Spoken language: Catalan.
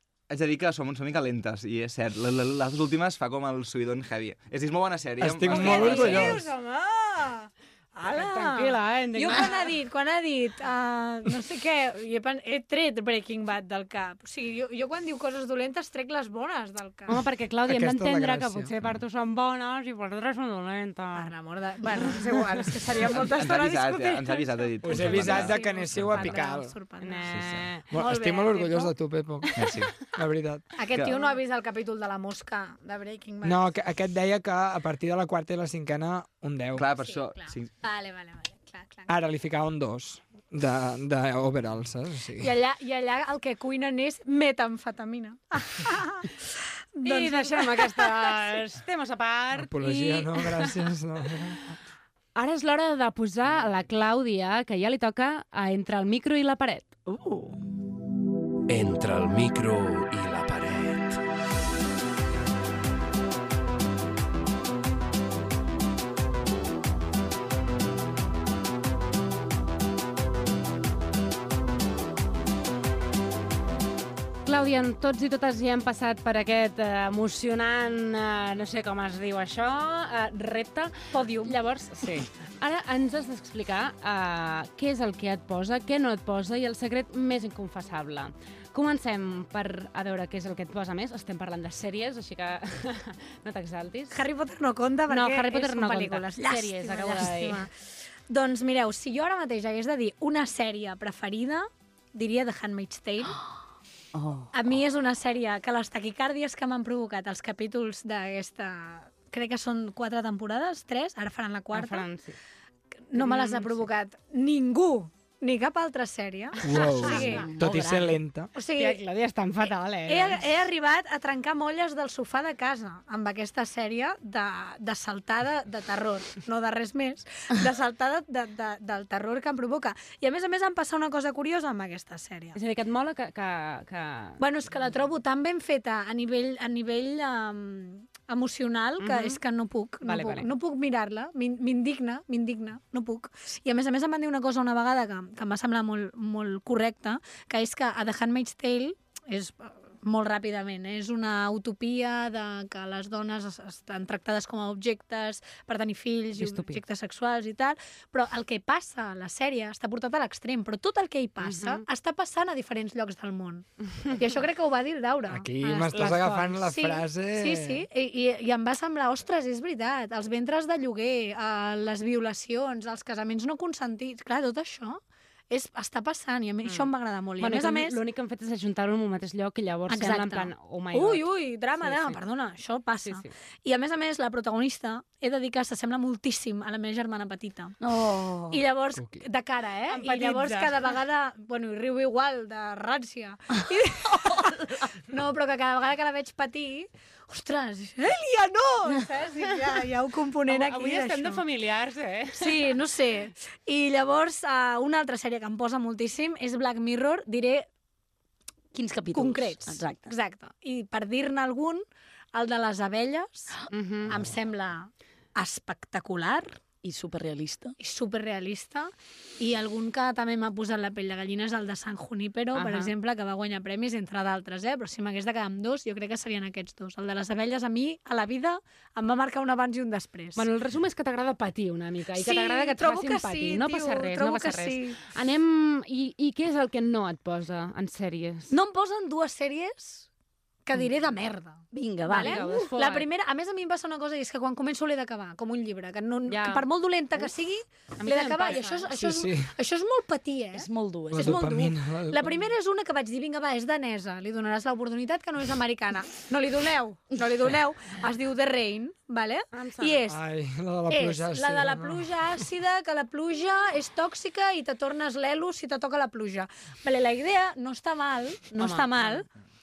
haig de dir que som, són mica lentes, i és cert. Les dues últimes fa com el subidon heavy. És, és molt bona sèrie. Estic molt orgullós. home! Ala! Tranquil·la, eh? Jo quan ha dit, quan ha dit, uh, no sé què, he, pen- he tret Breaking Bad del cap. O sigui, jo, jo quan diu coses dolentes trec les bones del cap. Home, perquè, Clàudia, hem Aquesta d'entendre que potser per tu són bones i per altres són dolentes. Per l'amor de... Bueno, és igual, és que seria molta Ens ha estona eh? Ens ha avisat, ha dit. Us he avisat de que anéssiu a picar. Nah. Molt, Molt estic bé, molt orgullós Pepo. de tu, Pepo. Merci. La veritat. Aquest Que- tio no ha vist el capítol de la mosca de Breaking Bad. No, que, aquest deia que a partir de la quarta i la cinquena, un 10. Clar, per això... Vale, vale, vale. Clar, clar. Ara li ficava un 2 de, de overall, saps? O sigui. I allà, I allà el que cuinen és metamfetamina. I deixem aquestes temes a part. Apologia, i... no, gràcies. No. Ara és l'hora de posar la Clàudia, que ja li toca a entre el micro i la paret. Uh. Entre el micro i Clàudia, tots i totes ja hem passat per aquest eh, emocionant, eh, no sé com es diu això, eh, repte. Pòdium. Llavors, sí. Ara ens has d'explicar eh, què és el que et posa, què no et posa i el secret més inconfessable. Comencem per a veure què és el que et posa més. Estem parlant de sèries, així que no t'exaltis. Harry Potter no compta perquè No, Harry Potter no pel·lícules. Sèries, Llàstima, acabo de dir. llàstima. Doncs mireu, si jo ara mateix hagués de dir una sèrie preferida, diria The Handmaid's Tale. Oh. A mi és una sèrie que les taquicàrdies que m'han provocat els capítols d'aquesta... Crec que són quatre temporades, tres, ara faran la quarta. faran, sí. No me les ha provocat ningú, ni cap altra sèrie. Wow. O sigui, Tot i ser lenta. o sigui, Tia, Clàudia, és tan fatal, eh? he, he arribat a trencar molles del sofà de casa amb aquesta sèrie de, de saltada de terror, no de res més, de saltada de, de, del terror que em provoca. I a més a més em passa una cosa curiosa amb aquesta sèrie. És a dir, que et mola que... que, que... Bueno, és que la trobo tan ben feta a nivell, a nivell um, emocional que Mhm. és que no puc, no Vale, puc, vale. no puc mirar-la, M'in- m'indigna, m'indigna, no puc. I a més a més em van dir una cosa una vegada que, que em va semblar molt, molt correcta, que és que a The Handmaid's Tale és molt ràpidament, eh, és una utopia de que les dones es, estan tractades com a objectes per tenir fills i objectes sexuals i tal, però el que passa a la sèrie està portat a l'extrem, però tot el que hi passa Mhm. està passant a diferents llocs del món. I això crec que ho va dir el Daura. Aquí m'estàs agafant la sí, frase... Sí, sí, I, i, i em va semblar, ostres, és veritat, els ventres de lloguer, eh, les violacions, els casaments no consentits, clar, tot això és, està passant i a mi això em va agradar molt. I Mm. Bueno, a més a més... L'únic que han fet és ajuntar-ho en un mateix lloc i llavors Exacte. sembla en plan, oh my god. Ui, ui, drama, Sí, drama, sí. perdona, això passa. Sí, sí. I a més a més, la protagonista, he de dir que s'assembla moltíssim a la meva germana petita. Oh. I llavors, de cara, eh? I Empatitza. llavors cada vegada, bueno, i riu igual, de rància. I... no, però que cada vegada que la veig patir, ostres, Elia, no! Saps? I ja, hi ha un component Avui, aquí avui estem de familiars, eh? Sí, no sé. I llavors, uh, una altra sèrie que em posa moltíssim és Black Mirror, diré Quins capítols? concrets. Exacte. Exacte. I per dir-ne algun, el de les abelles Mhm. em sembla espectacular I superrealista. i superrealista i algun que també m'ha posat la pell de gallina és el de San Junipero, per Ahà. exemple, que va guanyar premis, entre d'altres, eh? però si m'hagués de quedar amb dos, jo crec que serien aquests dos. El de les abelles, a mi, a la vida, em va marcar un abans i un després. Bueno, el resum és que t'agrada patir una mica i que Sí, t'agrada que et facin que patir. sí, no tio, passa res, no passa que res. sí. Anem... I, I què és el que no et posa en sèries? No em posen dues sèries que diré de merda. Vinga, va. Vale? vinga. La primera, a més a mi em passa una cosa i és que quan començo l'he d'acabar, com un llibre, que, no, Ja. que per molt dolenta que sigui, l'he d'acabar. I això és, això, Sí, és, sí. això és molt patir, eh? És molt dur. La És és molt dur. la La primera és una que vaig dir, vinga, va, és danesa, li donaràs l'oportunitat que no és americana. No li doneu, no li doneu. Es diu The Rain, vale? Sap. I és, Ai, la de la és pluja la de la no. pluja àcida, que la pluja és tòxica i te tornes l'elo si te toca la pluja. Vale, la idea no està mal, no Home, està mal,